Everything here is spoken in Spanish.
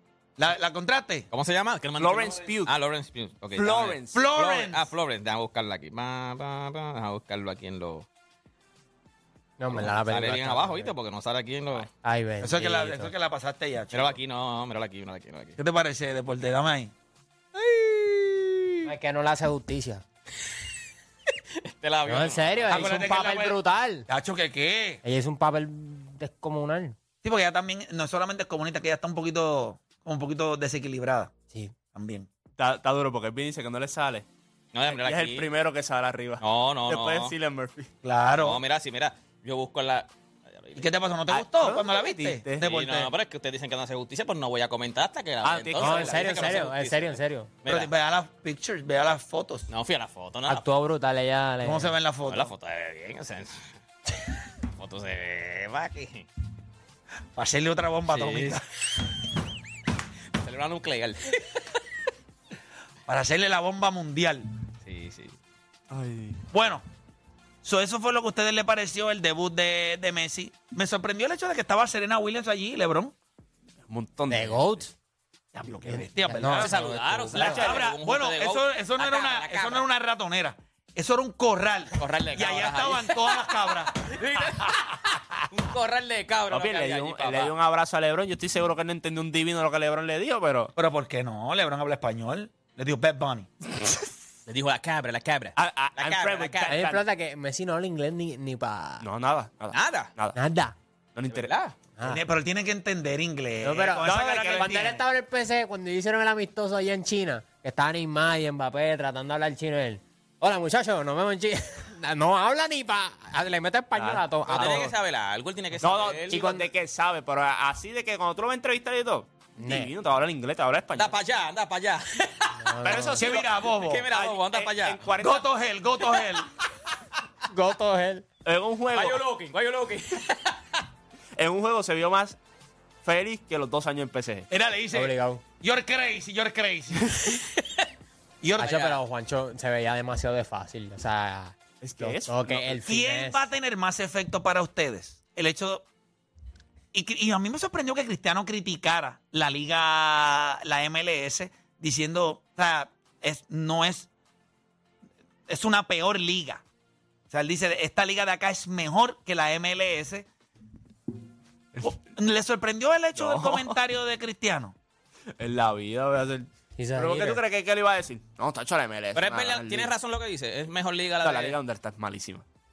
¿La, ¿La contraste? ¿Cómo se llama? ¿Qué nombre? Lawrence Pugh. Ah, Lawrence Pugh. ok, Florence. déjame- Florence. Ah, Florence. Déjame buscarla aquí. Ba, ba, ba, Déjame buscarlo aquí en los... No, me la Sale película bien está- abajo, ¿viste? Porque no sale aquí en los... Ay, ven. Eso es, que la, eso es que la pasaste ya, chico. Míralo aquí, no, míralo aquí, míralo aquí, míralo aquí. ¿Qué te parece, deporte? Dame ahí. Es que no le hace justicia. Este la vio, No, en serio, ella hizo Acuérdate un que papel la- brutal. ¿Tacho que qué? Ella hizo un papel descomunal. Sí, porque ella también, no solamente es comunista, que ella está un poquito, un poquito desequilibrada Sí. también. Está, está duro porque él dice que no le sale. No, mira, Y mírala es aquí. el primero que sale arriba. No, no, no. Después es Cillian Murphy. Claro. No, mira, sí, mira. Yo busco la... ¿Y qué te pasó? ¿No te Ah, gustó ¿no cuando te la viste? metiste? Sí, Sí, Deporte. no, pero es que ustedes dicen que no hace justicia, pues no voy a comentar hasta que la vea. Ah, tiene que Entonces, No, en la serio, en gente que no serio, hace en serio, en serio. justicia. Pero Mira, vea las pictures, vea las fotos. no fui a la foto, no. la Actuó brutal ella. le- Ah. ¿Cómo se ven las foto. fotos? La foto se ve bien, o sea... La foto se ve... va aquí. Para hacerle otra bomba Sí. atómica. Celebra nuclear. Para hacerle la bomba mundial. Sí, sí. Ay. Bueno, so eso fue lo que a ustedes les pareció el debut de, de Messi. Me sorprendió el hecho de que estaba Serena Williams allí, Lebron. Un montón De GOAT. Diablo, qué bestia, ¿verdad? No, se saludaron, La Claro, cabra- hubo un bueno, junte de eso, goat. eso, no La era cabra, una, la eso no cabra. era una ratonera. Eso era un corral. Corral de y allá cabras estaban todas las cabras. un corral de cabra. Papi, lo que le había dio, allí, un- papá. le dio un abrazo a Lebron. Yo estoy seguro que él no entendió un divino lo que Lebron le dio, pero Pero ¿por qué no? Lebron habla español. Le dijo Bad Bunny. Le dijo la cabra, la cabra. Ah, ah, la I'm cabra, friend la with cabra. A mí me plata que Messi no habla inglés ni, ni para. no, nada, nada. Nada. Nada. Nada. No le interesa. ¿Verdad? Ah. Tiene- Pero él tiene que entender inglés. No, pero Con esa no, cara que que cuando él tiene. estaba en el PC, cuando hicieron el amistoso allá en China, que estaban Neymar y Mbappé tratando de hablar chino, él. Hola muchachos, nos vemos en China. No habla ni pa. ah, Le mete español a, to- a Pero tiene que todos. saber algo, él tiene que No, saber. no, chicos, de que sabe, pero así de que cuando tú lo vas a entrevistar y todo, divino, te va a hablar inglés, te va a hablar español. Anda para allá, anda para allá. Pero eso sí. ¿Qué lo- mira, bobo? ¿Qué mira, Ay, bobo? Anda en- para allá. en 40 Goto Hell, Goto Hell. Ah. Goto Hell. En un juego. Why you looking? Why you looking? En un juego se vio más feliz que los dos años en PSG. Mira, le dice, Obligado. you're crazy, you're crazy. You're- Hacho, pero Juancho se veía demasiado de fácil. O sea, Es que los eso, toques, no- el ¿Quién finesse. va a tener más efecto para ustedes? El hecho. Y, cri- y a mí me sorprendió que Cristiano criticara la liga, la MLS, diciendo, o sea, es, no es. Es una peor liga. O sea, él dice, esta liga de acá es mejor que la MLS. O- Oh, ¿Le sorprendió el hecho del No. comentario de Cristiano? En la vida voy a hacer. He's a ¿Pero qué tú hater. crees que, que le iba a decir? No, tacho, la MLS. Pero es nada, verdad, la tienes liga. razón lo que dice. Es mejor liga Tacho, la La de- liga donde está es malísima.